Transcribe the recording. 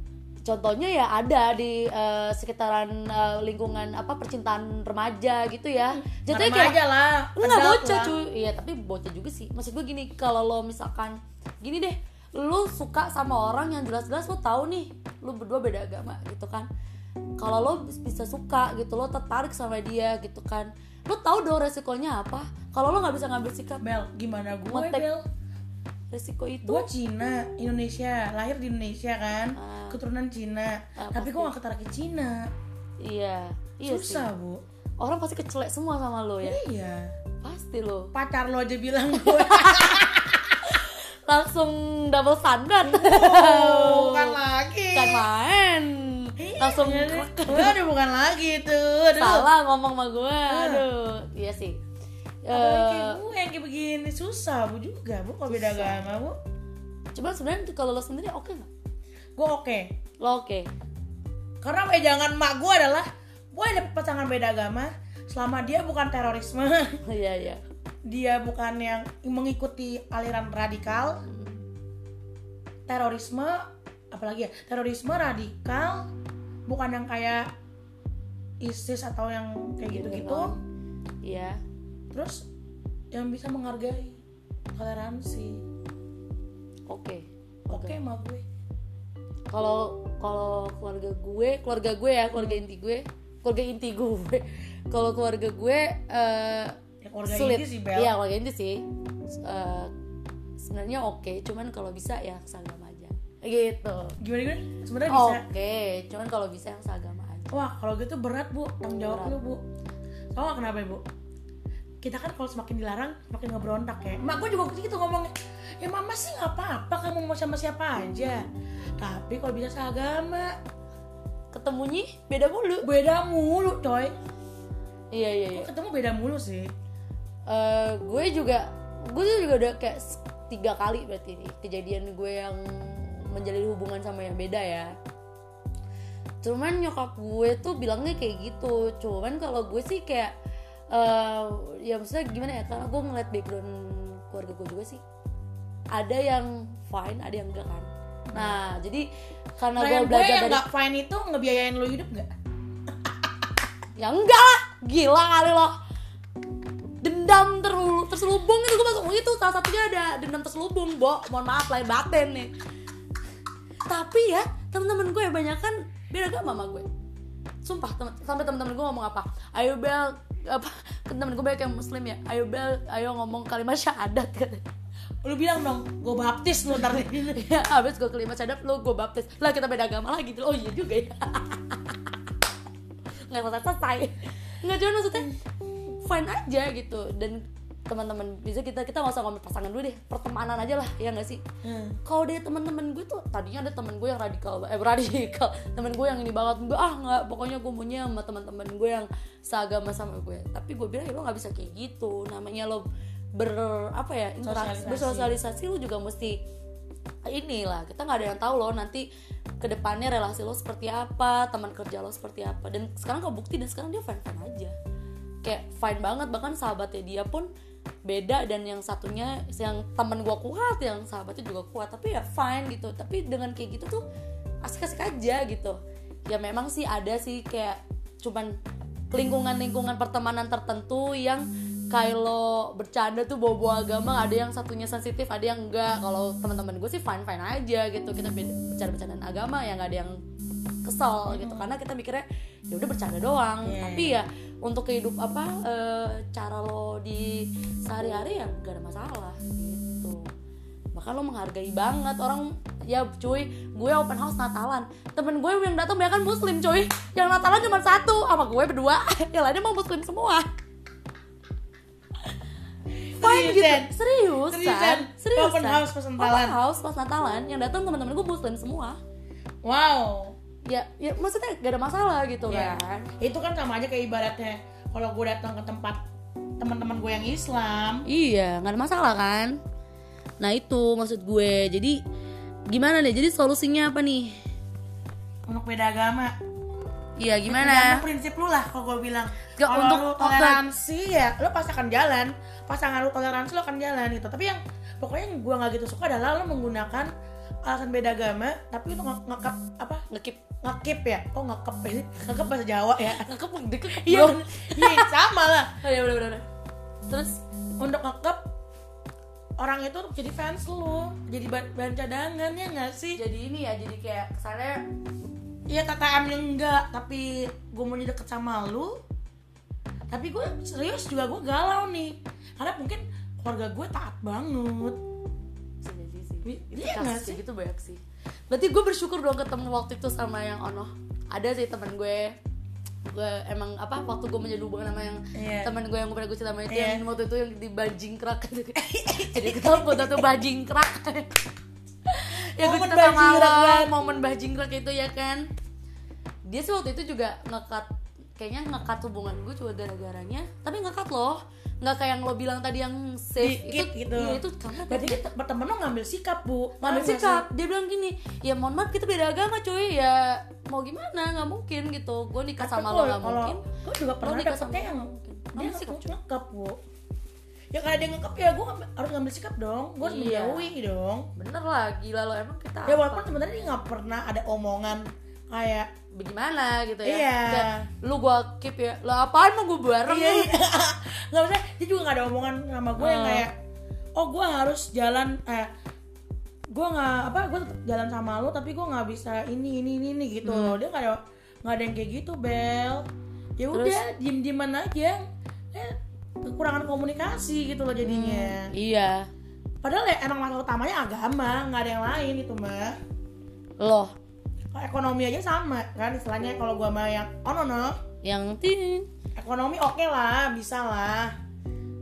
contohnya ya ada di eh, sekitaran eh, lingkungan apa percintaan remaja gitu ya jatuhnya karma kayak aja lah lu nggak adult bocah lah. cuy iya tapi bocah juga sih maksud gue gini kalau lo misalkan gini deh lu suka sama orang yang jelas-jelas lo tahu nih lu berdua beda agama gitu kan kalau lo bisa suka gitu lo tertarik sama dia gitu kan lo tahu dong resikonya apa kalau lo nggak bisa ngambil sikap Bel gimana gue Ngetek. Bel resiko itu gue Cina Indonesia lahir di Indonesia kan Ah. keturunan Cina Ah, tapi gue pasti. gak ketarik ke Cina iya iya sih susah bu orang pasti kecelek semua sama lo ya iya pasti lo pacar lo aja bilang gue langsung double standard oh, bukan lagi kan main Iya, langsung jadi, Waduh bukan lagi tuh Aduh salah ngomong sama gue Nah. aduh iya sih Apalagi kayak Eh gue yang kayak begini Susah bu juga bu Kalau beda agama bu cuman sebenarnya untuk kalau lo sendiri oke nggak Gue oke lo oke Karena wejangan mak gue adalah gue ada pasangan beda agama selama dia bukan terorisme, iya iya dia bukan yang mengikuti aliran radikal, terorisme apalagi ya terorisme radikal bukan yang kayak ISIS atau yang kayak gitu-gitu Gitu-gitu. iya terus yang bisa menghargai toleransi oke oke sama gue kalau kalau keluarga gue keluarga gue ya keluarga inti gue keluarga inti gue kalau keluarga gue eh ya keluarga sulit inti sih Bel iya keluarga inti sih S- eh, sebenarnya oke cuman kalau bisa ya seagama aja gitu gimana gimana sebenarnya bisa oke cuman kalau bisa yang seagama aja Wah, kalau gitu berat, Bu. Tanggung jawab Berat. lu, Bu. Tau gak kenapa, ya, Bu? Kita kan kalau semakin dilarang, semakin ngebrontak ya. Mak gue juga gitu ngomongnya. Ya mama sih gak apa-apa, kamu mau sama siapa aja. Tapi kalau bisa seagama, ketemunya beda mulu beda mulu, coy. iya iya Gue iya ketemu beda mulu sih. Eh, gue juga gue tuh juga udah kayak s- tiga kali berarti ini kejadian gue yang menjalin hubungan sama yang beda ya cuman nyokap gue tuh bilangnya kayak gitu cuman kalau gue sih kayak eh, ya maksudnya gimana ya karena gue ngeliat background keluarga gue juga sih ada yang fine ada yang enggak kan nah jadi karena gue Pertanyaan gue Nah, belajar Nah, yang dari gak ya, fine itu ngebiayain lo hidup gak? ya enggak lah gila kali lo dendam terlu terselubung itu gue masuk itu salah satunya ada dendam terselubung bo mohon maaf lain batin nih tapi ya teman-teman gue banyak kan beda agama sama gue sumpah temen- sampai teman-teman gue ngomong apa ayo bel apa temen gue banyak yang muslim ya ayo bel ayo ngomong kalimat syahadat katanya Lo bilang dong, gue baptis lo ntar Hmm. deh. ya abis gue kelima cadap lo gue baptis lah kita beda agama lagi oh iya juga ya nggak selesai selesai nggak cuman maksudnya fine aja gitu dan teman-teman bisa kita kita nggak usah ngomong pasangan dulu deh pertemanan aja lah ya nggak sih Hmm. kalau dari teman-teman gue tuh tadinya ada teman gue yang radikal eh radikal teman gue yang ini banget gue ah nggak pokoknya gue maunya sama teman-teman gue yang seagama sama gue tapi gue bilang ya lo nggak bisa kayak gitu namanya lo ber apa ya interaksi Sosialisasi. bersosialisasi lo juga mesti inilah kita nggak ada yang tahu lo nanti kedepannya relasi lo seperti apa teman kerja lo seperti apa dan sekarang kebukti dan sekarang dia fine fine aja kayak fine banget bahkan sahabatnya dia pun beda dan yang satunya yang temen gua kuat yang sahabatnya juga kuat tapi ya fine gitu tapi dengan kayak gitu tuh asik-asik aja gitu ya memang sih ada sih kayak cuman lingkungan-lingkungan pertemanan tertentu yang kalau bercanda tuh bawa-bawa agama ada yang satunya sensitif ada yang enggak kalau teman-teman gue sih fine fine aja gitu kita beda- bercanda-bercandaan agama yang nggak ada yang kesel gitu karena kita mikirnya ya udah bercanda doang Iya. tapi ya untuk kehidup apa eh, cara lo di sehari-hari ya gak ada masalah gitu bahkan lo menghargai banget orang ya cuy gue open house Natalan temen gue yang datang banyak kan muslim cuy yang Natalan cuma satu sama gue berdua yang lainnya mau muslim semua Fine gitu Seriusan? serius Seriusan? serius Open house pas Natalan? open house pas Natalan yang datang teman-teman gue muslim semua Wow. ya ya maksudnya gak ada masalah gitu Ya. kan Itu kan sama aja kayak ibaratnya kalau gue datang ke tempat teman-teman gue yang Islam, Iya, nggak ada masalah kan? Nah itu maksud gue. Jadi gimana nih? Jadi solusinya apa nih? untuk beda agama. Iya Tergantung gimana? prinsip lu lah kalau gue bilang. Gak, Kalau untuk- lu toleransi ya, lu pasti akan jalan. Pasangan lu toleransi lu akan jalan gitu. Tapi yang pokoknya yang gue nggak gitu suka adalah lu menggunakan alasan beda agama tapi untuk nge- ngekep apa Ngekip, ngekip ya kok ngekep sih? ngekip bahasa Jawa ya ngekip, ngekip. iya iya sama lah Iya bener bener. Terus untuk ngekep orang itu jadi fans lu jadi bahan, bahan cadangan ya nggak sih jadi ini ya, jadi kayak kesannya iya KKM yang enggak tapi gue maunya deket sama lu tapi gue serius juga gue galau nih karena mungkin keluarga gue taat banget bisa jadi sih. Wi- Itu iya nggak kasus sih? gitu banyak sih. Berarti gue bersyukur dong ketemu waktu itu sama yang Ono. Ada sih teman gue gue emang apa waktu gue menjadi hubungan sama yang Iya. teman gue yang gue pernah gue cerita sama itu Iya. yang waktu itu yang di bajing kerak jadi ketemu tuh bajing kerak ya gue Momen cerita sama bajing kerak lo, banget. momen bajing kerak itu ya kan dia sih waktu itu juga ngekat kayaknya ngekat hubungan gue juga gara-garanya tapi ngekat loh nggak kayak yang lo bilang tadi yang safe Dikit itu gitu. iya, itu kamu berarti dia te- temen lu ngambil sikap bu ngambil Paham nggak sikap dia bilang gini ya mohon maaf kita beda agama cuy ya mau gimana nggak mungkin gitu gue nikah sih? sama Tapi lo kalau- nggak kalau- mungkin gue juga pernah nikah sama dapetnya orang yang mungkin. dia Ngambil sikap, ngekep ngekep bu ya kalau dia ngekep ya gue harus ngambil sikap dong gue harus Iya. menjauhi dong bener lah gila lo emang kita apa? ya walaupun sebenarnya dia nggak pernah ada omongan kayak bagaimana gitu ya Iya. Kayak, lu gue keep ya lo apaan mau gue bareng iya lu? iya nggak maksudnya dia juga nggak ada omongan sama gue yang Hmm. kayak oh gue harus jalan eh gue nggak apa gue tetap jalan sama lo tapi gue nggak bisa ini ini ini, ini gitu Hmm. dia nggak ada nggak ada yang kayak gitu bel ya Terus? udah diem dieman aja eh, kekurangan komunikasi gitu loh jadinya iya padahal ya emang masalah utamanya agama nggak ada yang lain itu mah loh Kalau ekonomi aja sama kan Hmm. istilahnya kalau gue sama yang oh no no yang ting ekonomi oke lah bisa lah